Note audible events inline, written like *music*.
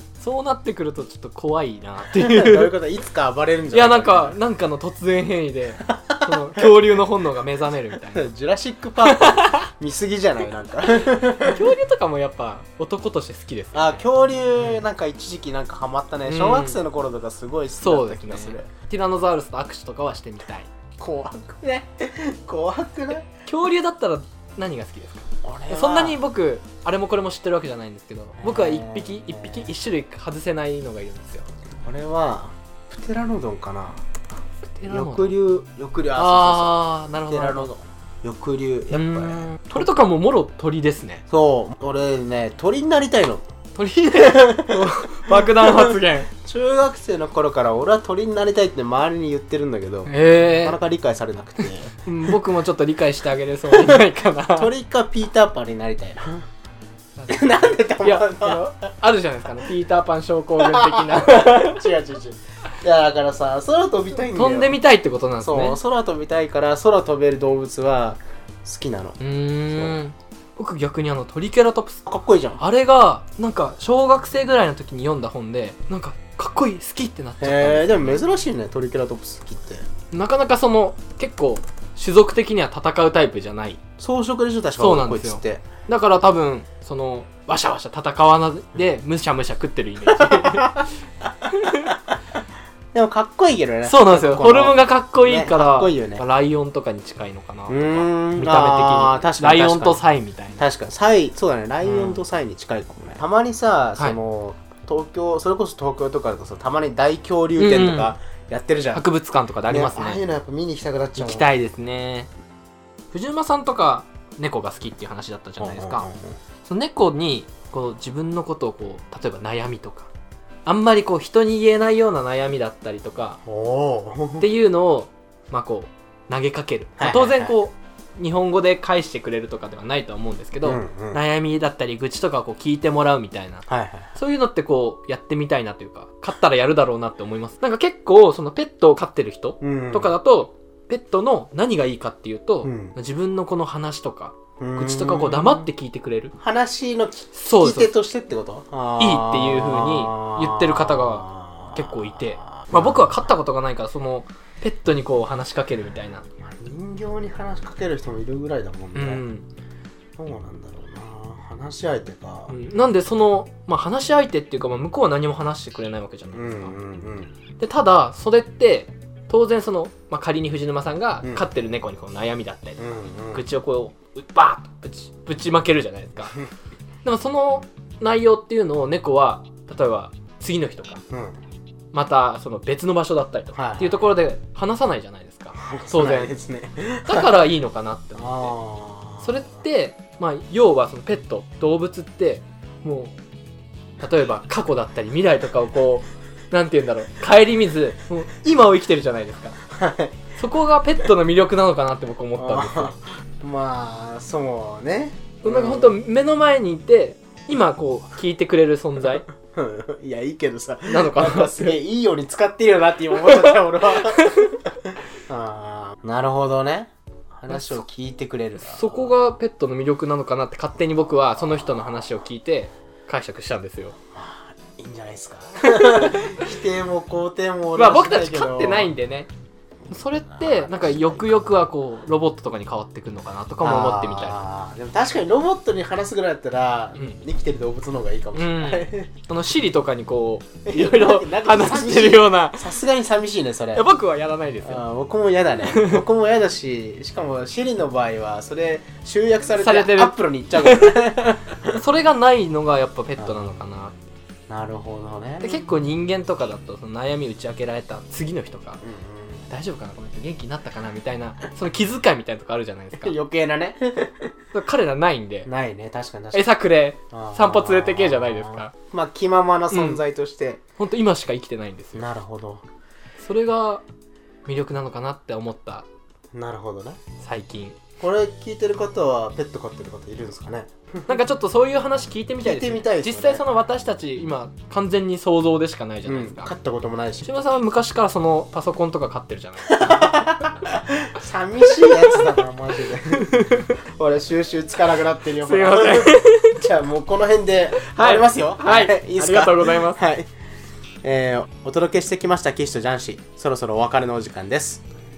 そうなってくるとちょっと怖いなっていう *laughs* どう *laughs* いうこといつか暴れるんいじゃやなないんかなんかの突然変異で *laughs* その恐竜の本能が目覚めるみたいなジュラシック・パーク見すぎじゃないなんか *laughs* 恐竜とかもやっぱ男として好きですよ、ね、あ恐竜なんか一時期なんかハマったね、うん小学生の頃とかすごいそ好うきだでったす気ねがするティラノザウルスと握手とかはしてみたい怖くない怖くない恐竜だったら何が好きですか俺はそんなに僕あれもこれも知ってるわけじゃないんですけど僕はへー1匹1匹1種類外せないのがいるんですよ俺はプテラノドンかなティラノ翼竜翼竜あああーなるそうそうそほどうプなるほテラノドどン翼竜やっぱうねーんこれとかももろ鳥ですねそう俺ね鳥になりたいの鳥 *laughs* 爆弾発言 *laughs* 中学生の頃から俺は鳥になりたいって周りに言ってるんだけどなえかなか理解されなくてー、僕もちょっと理解してあげれそうにないかな鳥かピーターパンにな *laughs* りたいななんでって思いやうのあのあるじゃないですかねピーターパン症候群的 *laughs* な違う違う違ういやだからさ空飛びたいんだよ飛んでみたいってことなんですそうね空飛びたいから空飛べる動物は好きなのうーん僕逆にあのトリケラトプスかっこいいじゃんあれがなんか小学生ぐらいの時に読んだ本でなんかかっこいい好きってなっちゃったんへでえでも珍しいねトリケラトプス好きってすなかなかその結構種族的には戦うタイプじゃない草食でしょ確かそうなんですよこいつってだから多分そのわしゃわしゃ戦わないでむしゃむしゃ食ってるイメーでもかっこいいけどね *laughs* ジそうなんですよこフのォルムがかっこいいから、ねかっこいいよねライオンとかに近いのかなうーん見たあー目確的にかラにイオンと確サイみたいなかに確かにサイそうだねライオンとサイに近いかもね、たまにさいその、東京それこそ東京とかだとさたまに大恐竜展とかやってるじゃん、博物館とかでありますああねいうのやっぱ見に行きたくなっちゃ行うきいたいですね藤馬さんとか猫が好きっていう話だったじゃないですか、その猫にこう自分のことをこう例えば悩みとかあんまりこう人に言えないような悩みだったりとかおおっていうのを、まあ、こう投げかける、まあはいはい当はい然こう日本語で返してくれるとかではないとは思うんですけど、うんうんはい悩みだったり愚痴とかをこう聞いてもらうみたいなはいそういうのってこうやってみたいなというか飼ったらやるだろうなって思いますなんか結構そのペットを飼ってる人うんとかだと、ペットの何がいいかっていうと、うん自分のこの話とか、うん口とかこう黙って聞いてくれる。話の聞そうき手です。としてってこといいっていう風に言ってる方が結構いてまあ僕は飼ったことがないから、その、ペットにこう話しかけるみたいな。人形に話しかける人もいるぐらいだもんうね、ん。そうなんだろうな話し相手かうんなんでその、まあ話し相手っていうか、まあ向こうは何も話してくれないわけじゃなういでんうすか。んうんで、ただ、それって、当然その、まあ仮に藤沼さんがうん飼ってる猫にこう悩みだったりとうか、んうん口をこう、うバーッとぶち、ぶちまけるじゃないですか。でもその内容っていうのを猫は例えば次の日とかうんまたその別の場所だったりとはいかはいっていうところで話さないじゃないですか当そう然ですねだからいいのかなって思ってああそれって、まあ、要はそのペット動物ってもう例えば過去だったり未来とかをこうなんて言うんだろう顧みずもう今を生きてるじゃないですかはいそこがペットの魅力なのかなって僕思ったんですよまあそうね *laughs* そのなんか本当目の前にいて今こう聞いてくれる存在うんいやいいけどさなのか *laughs* なんなかっすげてえいいように使っているよなって今思っちゃったよ *laughs* 俺はああなるほどね話を聞いてくれるそこがペットの魅力なのかなって勝手に僕はその人の話を聞いて解釈したんですよいいんじゃないですか *laughs* 否定も肯定も俺まあは僕したなちいけど飼ってないんでねそれってなんかよくよくはこうロボットとかに変わってくるのかなとかも思ってみたいあーでも確かにロボットに話すぐらいだったら、うん生きてる動物の方がいいかもしれない、その Siri とかにこ *laughs* ういろいろなんか話してるような *laughs* さすがに寂しいねそれいや僕はやらないですよあー僕も嫌 *laughs* だね僕も嫌だししかもシリの場合はそれ集約されてされてるアップルに行っちゃうからねそれがないのがやっぱペットなのかな *laughs* なるほどねで結構人間とかだとその悩み打ち明けられた次の日とかうんうん大丈夫かなこの人元気になったかなみたいなその気遣いみたいなとこあるじゃないですか余計なね彼らないんでないね確かに確かに餌くれあー散歩連れてけじゃないですかまあ気ままな存在として、ほんと今しか生きてないんですよなるほどそれが魅力なのかなって思ったなるほどね最近これ聞いてる方はペット飼ってる方いるんですかねなんかちょっとそういう話聞いてみたいです、ね、聞いてみたいですね実際その私たち今完全に想像でしかないじゃないですか、飼ったこともないし島さんは昔からそのパソコンとか買ってるじゃないですか寂しいやつだ *laughs* なマジで俺収集つかなくなってるよすいません *laughs* じゃあもうこの辺で終わりますよ *laughs* はい、いいですありがとうかございますはいえー、お届けしてきました岸とジャンシーそろそろお別れのお時間です